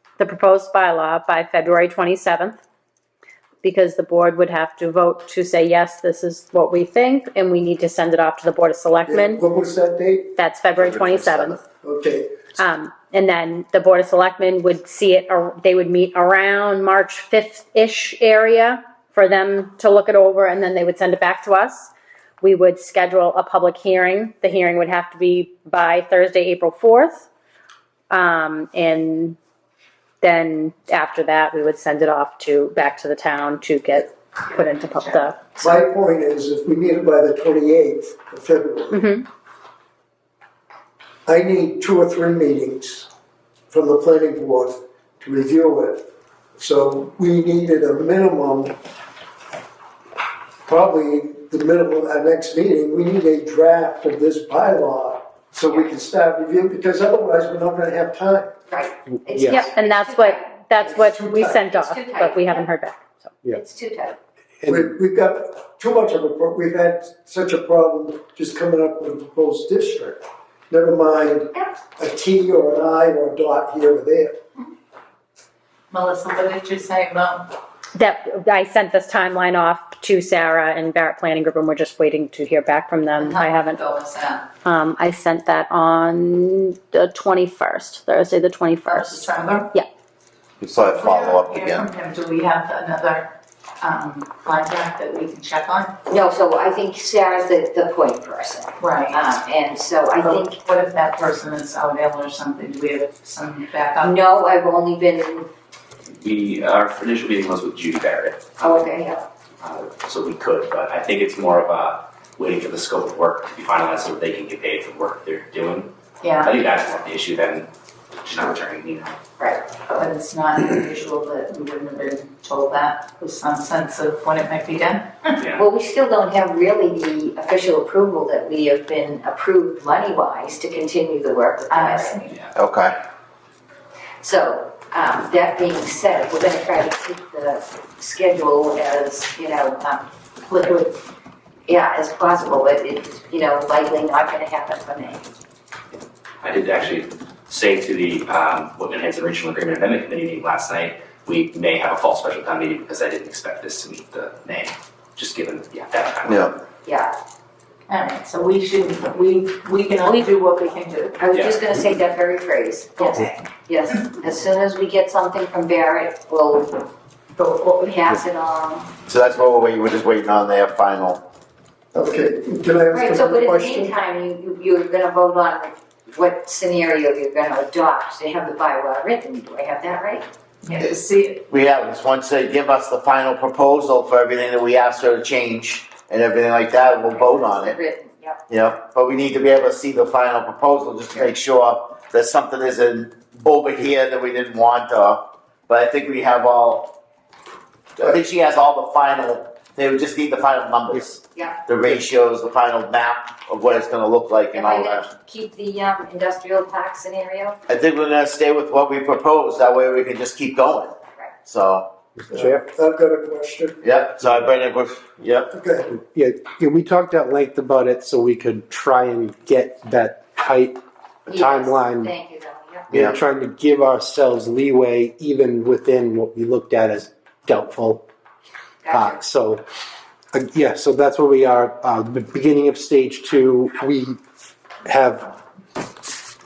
the proposed bylaw by February 27th. Because the board would have to vote to say, yes, this is what we think, and we need to send it off to the Board of Selectmen. What was that date? That's February 27th. Okay, Um, and then the Board of Selectmen would see it, or they would meet around March 5th-ish area for them to look it over, and then they would send it back to us. We would schedule a public hearing. The hearing would have to be by Thursday, April 4th. Um, and then after that, we would send it off to, back to the town to get put into pub- the my point is if we need it by the twenty-eighth of February. I need two or three meetings from the planning board to review it. So we needed a minimum, probably the minimum, our next meeting, we need a draft of this bylaw so we can start reviewing, because otherwise we're not gonna have time. right. It's- Yep, and that's what, that's what we sent It's off, too tight. but we haven't heard back, so. It's too tight. We, we've got too much of a, pro- we've had such a problem just coming up with a proposed district. Never mind Yep. a T or an I or a dot here or there. Melissa, what did you say about? That, I sent this timeline off to Sarah and Barrett Planning Group, and we're just waiting to hear back from them. I haven't, Bill was at? um, I sent that on the twenty-first, Thursday, the First twenty-first. December? You saw it follow up again. Yeah, Do we have another, um, contact that we can check on? No, so I think Sarah's the, the point person. Right. Um, and so I Uh, But think, What if that person is out ill or something? Do we have some backup? um, no, I've only been, We, our initial meeting was with Judy Barrett, oh, okay, yeah. uh, so we could, but I think it's more of a waiting for the scope of work to be finalized so that they can get paid for the work they're doing. Yeah, I think that's more of the issue than she's not returning, you know. but it's not unusual that we wouldn't have been told that with some sense of when it might be done. Yeah. Well, we still don't have really the official approval that we have been approved money-wise to continue the work with I Myron. see. Okay. So, um, that being said, we're gonna try to keep the schedule as, you know, um, liquid, yeah, as possible, but it's, you know, likely not gonna happen for me. I did actually say to the um, Whitman Hanson Regional Agreement Amendment Committee meeting last night, we may have a fall special town meeting because I didn't expect this to meet the May, just given, yeah, that time. Yeah. Yeah, All right, so we should, we, we can only do what we can do. I was just gonna say that very phrase, Oh. yes, yes. As soon as we get something from Barrett, we'll, we'll pass it on. So that's what we were just waiting on their final. Okay, can I Right, ask so another but in the question? meantime, you, you- you're gonna vote on what scenario you're gonna adopt, they have the bylaw written, do I have that right? Yeah, see, We have this once they give us the final proposal for everything that we asked her to change and everything like that, we'll vote on it. Written, yep. Yeah. But we need to be able to see the final proposal just to make sure that something isn't over here that we didn't want. Uh, but I think we have all. I think she has all the final. They would just need the final numbers. Yeah. The ratios, the final map of what it's going to look like, and Am I all that. gonna keep the um, industrial park scenario? I think we're gonna stay with what we proposed, that way we can just keep going. So, Mr. Chair, I've got a question. yep, so I bring it with, yep, Okay, yeah, yeah, we talked at length about it, so we could try and get that tight Yes, timeline. Thank you, though, yeah. We Yeah. We're trying to give ourselves leeway even within what we looked at as doubtful. Gotcha. Uh, so, uh, yeah, so that's where we are, uh, the beginning of stage two, we have